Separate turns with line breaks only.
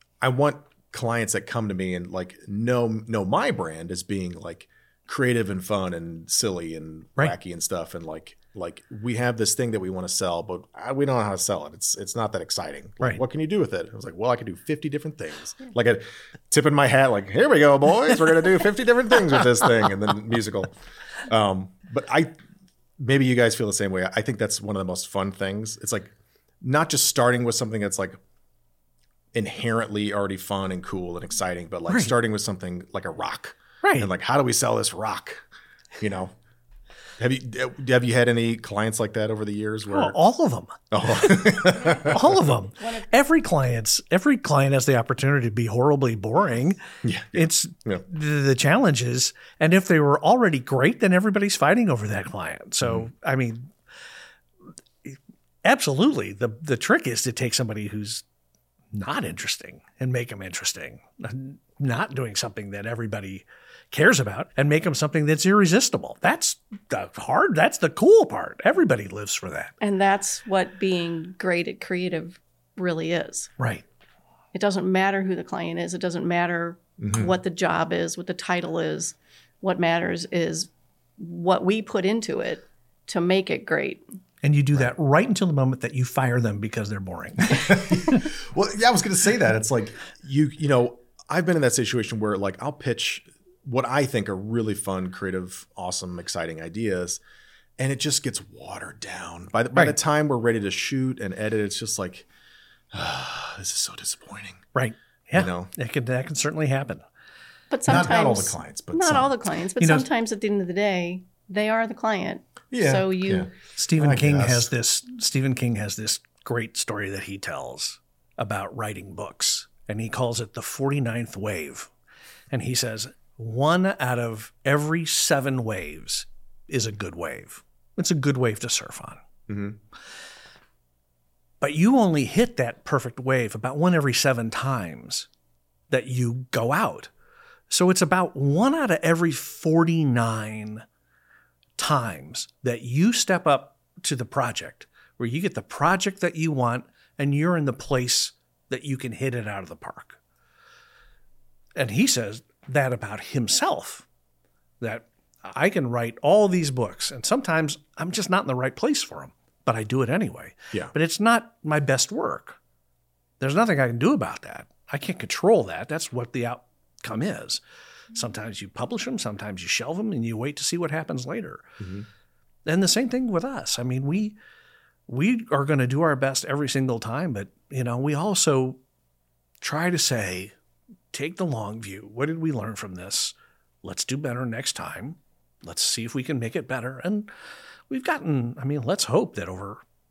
I want clients that come to me and like know know my brand as being like creative and fun and silly and
Right.
wacky and stuff. And like like we have this thing that we want to sell but we don't know how to sell it. It's it's not that exciting. Like,
Right.
what can you do with it? I was like well i can do 50 different things. Like a tip in my hat like here we go boys. We're gonna do 50 different things with this thing. And then musical. Um but i maybe you guys feel the same way. I think that's one of the most fun things. It's like not just starting with something that's like inherently already fun and cool and exciting but like
Right.
starting with something like a rock
Right.
and like how do we sell this rock you know have you have you had any clients like that over the years where
Oh, all of them.
Oh.
All of them. Every client's every client has the opportunity to be horribly boring.
Yeah.
It's
Yeah.
the, the challenge is, and if they were already great, then everybody's fighting over that client. So
Mm-hmm.
I mean, absolutely. the The trick is to take somebody who's not interesting and make them interesting, not doing something that everybody cares about, and make them something that's irresistible. That's the hard. That's the cool part. Everybody lives for that.
And that's what being great at creative really is.
Right.
It doesn't matter who the client is, it doesn't matter mm-hmm. what the job is, what the title is. What matters is what we put into it to make it great.
And you do that right until the moment that you fire them because they're boring.
Well, yeah, I was going to say that. It's like you, you know, I've been in that situation where like I'll pitch what I think are really fun, creative, awesome, exciting ideas, and it just gets watered down. By the, by the time we're ready to shoot and edit, it's just like, ah, this is so disappointing.
right. Yeah.
You know?
That can that can certainly happen.
But
Not-
sometimes
not all the clients, but
not
some.
all the clients, but
You know-
sometimes at the end of the day, they are the client.
Yeah.
So you
yeah.
Stephen
I
King
guess.
has this Stephen King has this great story that he tells about writing books and he calls it the 49th wave. And he says one out of every 7 waves is a good wave. It's a good wave to surf on.
Mhm.
But you only hit that perfect wave about one every 7 times that you go out. So it's about one out of every 49 times that you step up to the project where you get the project that you want and you're in the place that you can hit it out of the park. and he says that about himself that I can write all these books, and sometimes I'm just not in the right place for them, but I do it anyway.
Yeah.
But it's not my best work. There's nothing I can do about that. I can't control that. That's what the outcome is. Sometimes you publish them, sometimes you shelve them, and you wait to see what happens later. Mm-hmm. And the same thing with us. I mean, we we are going to do our best every single time, but you know, we also try to say, take the long view. What did we learn from this? Let's do better next time. Let's see if we can make it better. And we've gotten, I mean, let's hope that over